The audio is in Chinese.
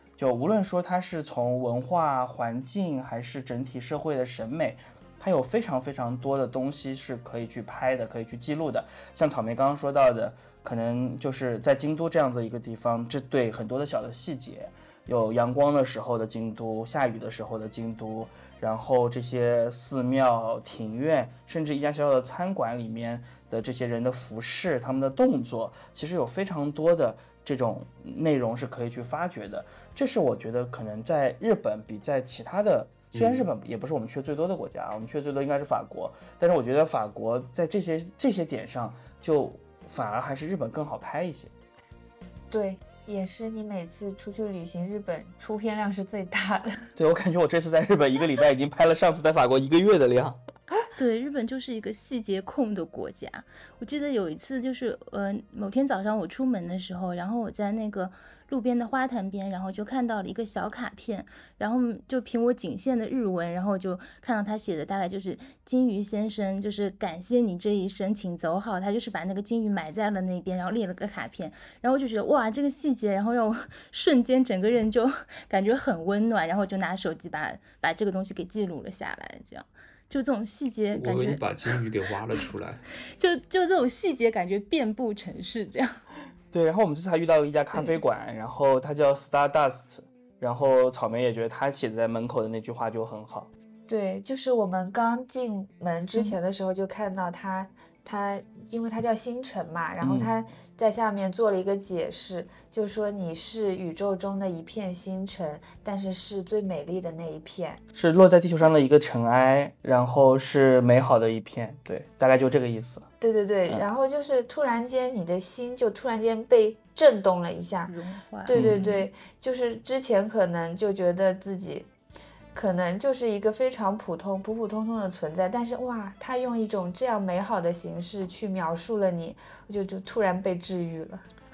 就无论说它是从文化环境还是整体社会的审美，它有非常非常多的东西是可以去拍的，可以去记录的。像草莓刚刚说到的，可能就是在京都这样的一个地方，这对很多的小的细节，有阳光的时候的京都，下雨的时候的京都，然后这些寺庙、庭院，甚至一家小小的餐馆里面的这些人的服饰、他们的动作，其实有非常多的这种内容是可以去发掘的。这是我觉得可能在日本比在其他的，虽然日本也不是我们去的最多的国家，我们去的最多应该是法国，但是我觉得法国在这些这些点上，就反而还是日本更好拍一些。对，也是你每次出去旅行，日本出片量是最大的。对我感觉我这次在日本一个礼拜已经拍了上次在法国一个月的量。对，日本就是一个细节控的国家。我记得有一次，就是呃，某天早上我出门的时候，然后我在那个路边的花坛边，然后就看到了一个小卡片，然后就凭我仅限的日文，然后就看到他写的大概就是金鱼先生，就是感谢你这一生，请走好。他就是把那个金鱼埋在了那边，然后列了个卡片，然后我就觉得哇，这个细节，然后让我 瞬间整个人就 感觉很温暖，然后就拿手机把把这个东西给记录了下来，这样。就这种细节，我感觉把金鱼给挖了出来。就就这种细节感觉遍布城市，这样。对，然后我们这次还遇到了一家咖啡馆，然后它叫 Stardust，然后草莓也觉得他写在门口的那句话就很好。对，就是我们刚进门之前的时候就看到他，他因为它叫星辰嘛，然后嗯他在下面做了一个解释，就说你是宇宙中的一片星辰，但是是最美丽的那一片。是落在地球上的一个尘埃，然后是美好的一片，对，大概就这个意思。对对对，嗯然后就是突然间你的心就突然间被震动了一下，融化。对对嗯对，就是之前可能就觉得自己可能就是一个非常普通、普普通通的存在，但是哇，他用一种这样美好的形式去描述了你，我就就突然被治愈了。